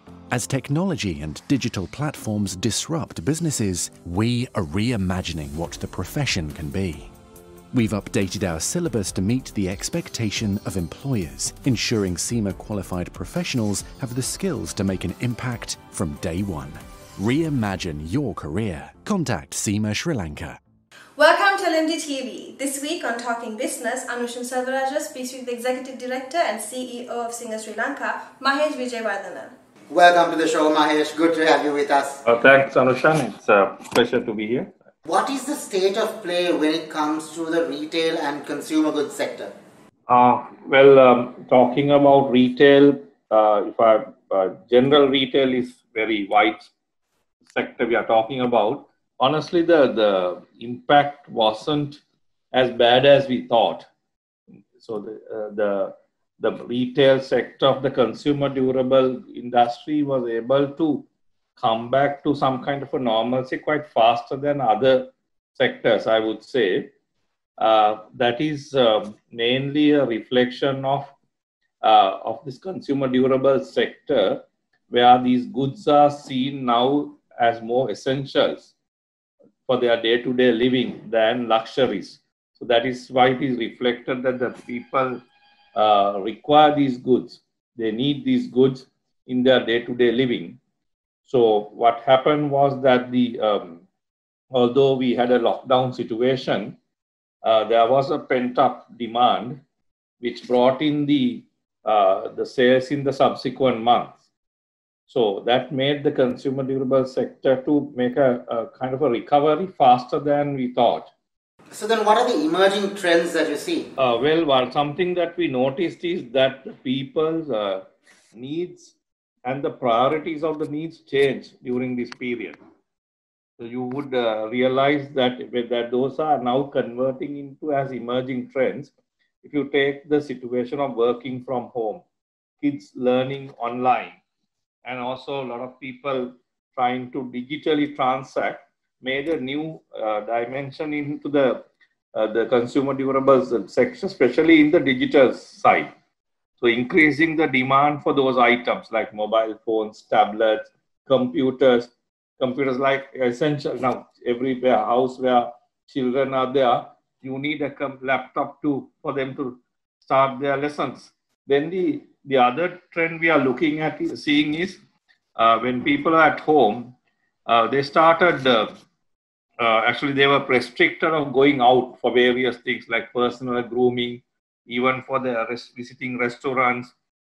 As technology and digital platforms disrupt businesses, we are reimagining what the profession can be. We've updated our syllabus to meet the expectation of employers, ensuring CIMA qualified professionals have the skills to make an impact from day one. Reimagine your career. Contact CIMA Sri Lanka. Welcome to LMD TV. This week on Talking Business, Anushan Selvarajah speaks with the Executive Director and CEO of Singer Sri Lanka, Mahesh Wijewardena. Welcome to the show, Mahesh. Good to have you with us. Uh, thanks, Anushan. It's a pleasure to be here. What is the state of play when it comes to the retail and consumer goods sector? Uh, well, um, talking about retail, uh, if I uh, general retail is very wide sector we are talking about. Honestly, the the impact wasn't as bad as we thought. So the uh, the the retail sector of the consumer durable industry was able to come back to some kind of a normalcy quite faster than other sectors, I would say. Uh, that is uh, mainly a reflection of uh, of this consumer durable sector, where these goods are seen now as more essentials for their day-to-day living than luxuries. So that is why it is reflected that the people uh, require these goods. They need these goods in their day-to-day living. So what happened was that the um, although we had a lockdown situation, uh, there was a pent-up demand, which brought in the uh, the sales in the subsequent months. So that made the consumer durable sector to make a, a kind of a recovery faster than we thought. So then, what are the emerging trends that you see? Uh, well, well, something that we noticed is that the people's uh, needs and the priorities of the needs change during this period. So you would uh, realize that that those are now converting into as emerging trends. If you take the situation of working from home, kids learning online, and also a lot of people trying to digitally transact made a new uh, dimension into the uh, the consumer durables section, especially in the digital side. So increasing the demand for those items like mobile phones, tablets, computers, computers like essential now everywhere house where children are there, you need a laptop to for them to start their lessons. Then the the other trend we are looking at seeing is uh, when people are at home, uh, they started uh, uh, actually they were restricted of going out for various things like personal grooming, even for the rest, visiting restaurants,